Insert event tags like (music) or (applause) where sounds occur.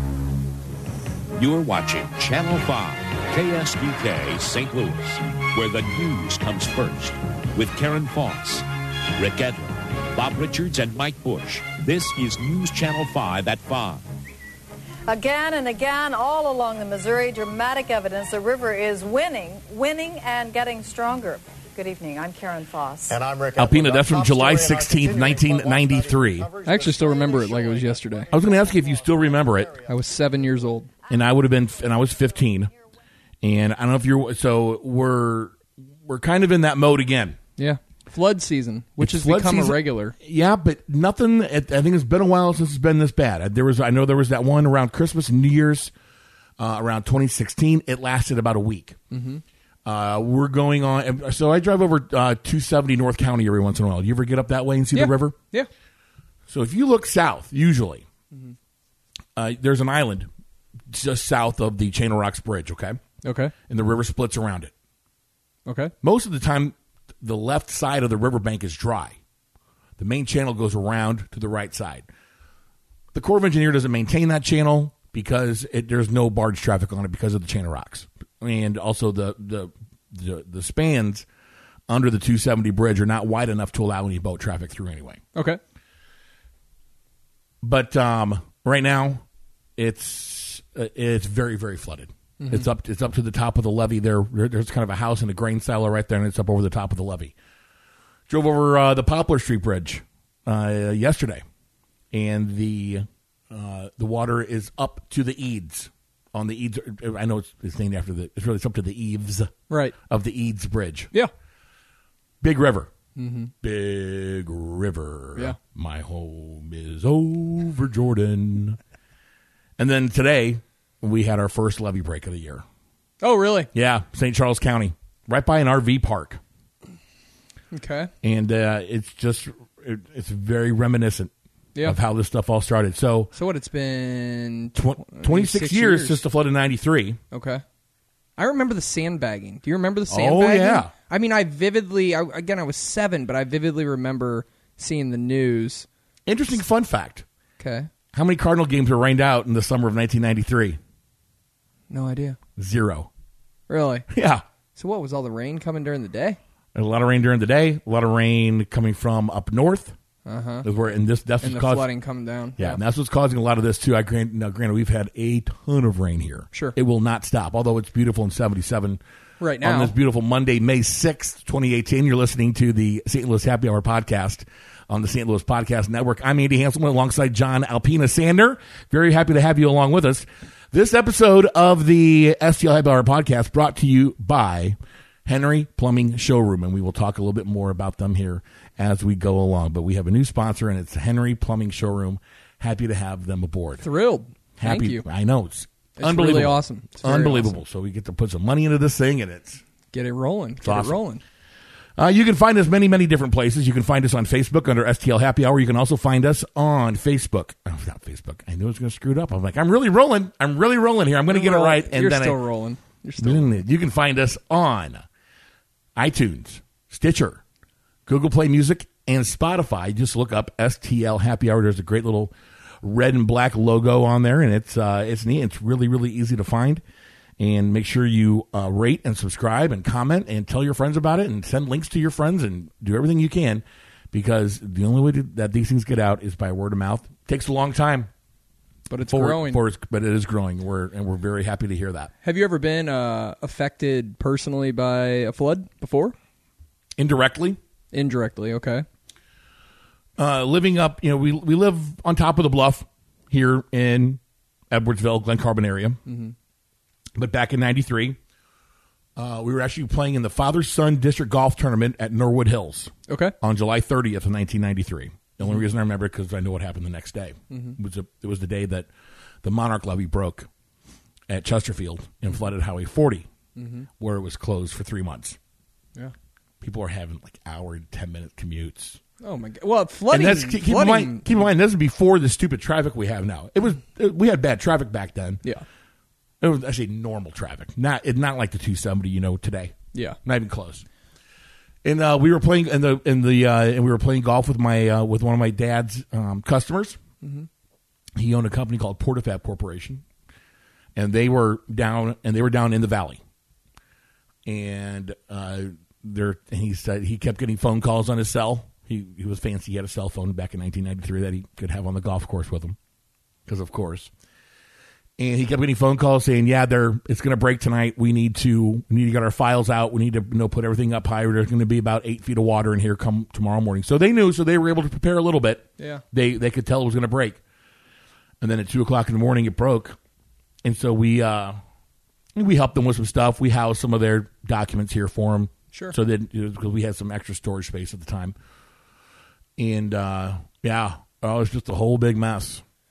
You're watching Channel 5, KSBK St. Louis, where the news comes first. With Karen Foss, Rick Edler, Bob Richards, and Mike Bush. This is News Channel 5 at 5. Again and again, all along the Missouri, dramatic evidence the river is winning, winning, and getting stronger. Good evening. I'm Karen Foss. And I'm Rick. Alpina Edler. Duff from Top July story in our 16th, continuing 1993. coverage I actually this still remember it Friday like it was showing yesterday. I was going to ask you if you still remember it, I was seven years old. and I would have been, and I was 15, and I don't know if you're. So we're we're kind of in that mode again. Yeah, flood season, which It's has flood become season. a regular. Yeah, but nothing. I think it's been a while since it's been this bad. There was, I know there was that one around Christmas and New Year's, uh, around 2016. It lasted about a week. Mm-hmm. Uh, we're going on. So I drive over uh, 270 North County every once in a while. You ever get up that way and see yeah. the river? Yeah. So if you look south, usually uh, there's an island just south of the Chain of Rocks Bridge. Okay, Okay. and the river splits around it. Okay. Most of the time, the left side of the riverbank is dry. The main channel goes around to the right side. The Corps of Engineer doesn't maintain that channel because it, there's no barge traffic on it because of the chain of rocks, and also the the the, the spans under the 270 bridge are not wide enough to allow any boat traffic through anyway. Okay. But um, right now, it's uh, it's very very flooded. It's up it's up to the top of the levee. There there's kind of a house and a grain silo right there, and it's up over the top of the levee. Drove over uh, the Poplar Street Bridge uh, yesterday, and the uh, the water is up to the eaves on the eaves. I know it's, it's named after the it's really it's up to the eaves Right. of the eaves bridge. Yeah. Big River. Big River. Mm-hmm. Yeah. My home is over Jordan. and then today, we had our first levee break of the year. Oh, really? Yeah, St. Charles County, right by an RV park. Okay. And uh, it's just, it, it's very reminiscent Yeah. of how this stuff all started. So, So what? It's been tw- 26 years, since the flood of 93. Okay. I remember the sandbagging. Do you remember the Oh, sandbagging? yeah. I mean, I vividly. I, again, I was seven, but I vividly remember seeing the news. Interesting fun fact Okay. how many Cardinal games were rained out in the summer of 1993? No idea. Zero. (laughs) Really? Yeah. So what was all the rain coming during the day? A lot of rain during the day. A lot of rain coming from up north. Uh huh. Where and this that's Uh-huh. what's And the causing- flooding coming down. Yeah, and that's what's causing a lot of this too. I grant now, granted, we've had a ton of rain here. Sure. it will not stop. Although it's beautiful in '77. Right on now. this beautiful Monday, May sixth, 2018, you're listening to the St. Louis Happy Hour podcast on the St. Louis Podcast Network. I'm Andy Hanselman alongside John Alpina Sander. Very happy to have you along with us. This episode of the STL Happy Hour podcast brought to you by Henry Plumbing Showroom, and we will talk a little bit more about them here as we go along. But we have a new sponsor, and it's Henry Plumbing Showroom. Happy to have them aboard. Thrilled. Happy, Thank you. I know it's, It's unbelievable, really awesome. It's very unbelievable. So we get to put some money into this thing, and it's Get it rolling. Get awesome. it rolling. uh, you can find us many, many different places. You can find us on Facebook under STL Happy Hour. You can also find us on Facebook. Oh, not Facebook. I knew I was going to screw it up. I'm like, I'm really rolling. I'm really rolling here. I'm going to get it right. You're then still I- rolling. You're still you can find us on iTunes, Stitcher, Google Play Music, and Spotify. Just look up STL Happy Hour. There's a great little red and black logo on there, and it's uh, it's neat. It's really really easy to find. And make sure you uh, rate and subscribe and comment and tell your friends about it and send links to your friends and do everything you can because the only way to, that these things get out is by word of mouth. takes a long time, but it's for- growing. for- but it is growing. We're and we're very happy to hear that. Have you ever been uh, affected personally by a flood before? Indirectly, Indirectly, okay. uh, living up, you know, we we live on top of the bluff here in Edwardsville, Glen Carbon area. But back in '93, uh, we were actually playing in the father son district golf tournament at Norwood Hills Okay. on July 30th of 1993. The only reason I remember it because I know what happened the next day. It was a, it was the day that the Monarch levee broke at Chesterfield and flooded Highway 40, where it was closed for three months. Yeah. People are having like hour and ten minute commutes. Oh my god. Well, flooding. And that's keep, keep in flooding- mind. Keep in mind this is before the stupid traffic we have now. It was it, we had bad traffic back then. Yeah. it was actually normal traffic. Not it, not like the two seventy you know today. Yeah. not even close. And uh, we were playing in the in the uh, and we were playing golf with my uh, with one of my dad's um, customers, Mm-hmm. He owned a company called Portafab Corporation, and they were down and they were down in the valley. And uh, there, and he said he kept getting phone calls on his cell. He he was fancy. He had a cell phone back in 1993 that he could have on the golf course with him, because of course. And he kept getting phone calls saying, "Yeah, they're it's going to break tonight. We need to we need to get our files out. We need to you know put everything up higher. There's going to be about eight feet of water in here come tomorrow morning." So they knew, so they were able to prepare a little bit. Yeah. they they could tell it was going to break. And then at two o'clock in the morning, it broke, and so we uh, we helped them with some stuff. We housed some of their documents here for them, Sure. So that because we had some extra storage space at the time, and uh, yeah, oh, it was just a whole big mess.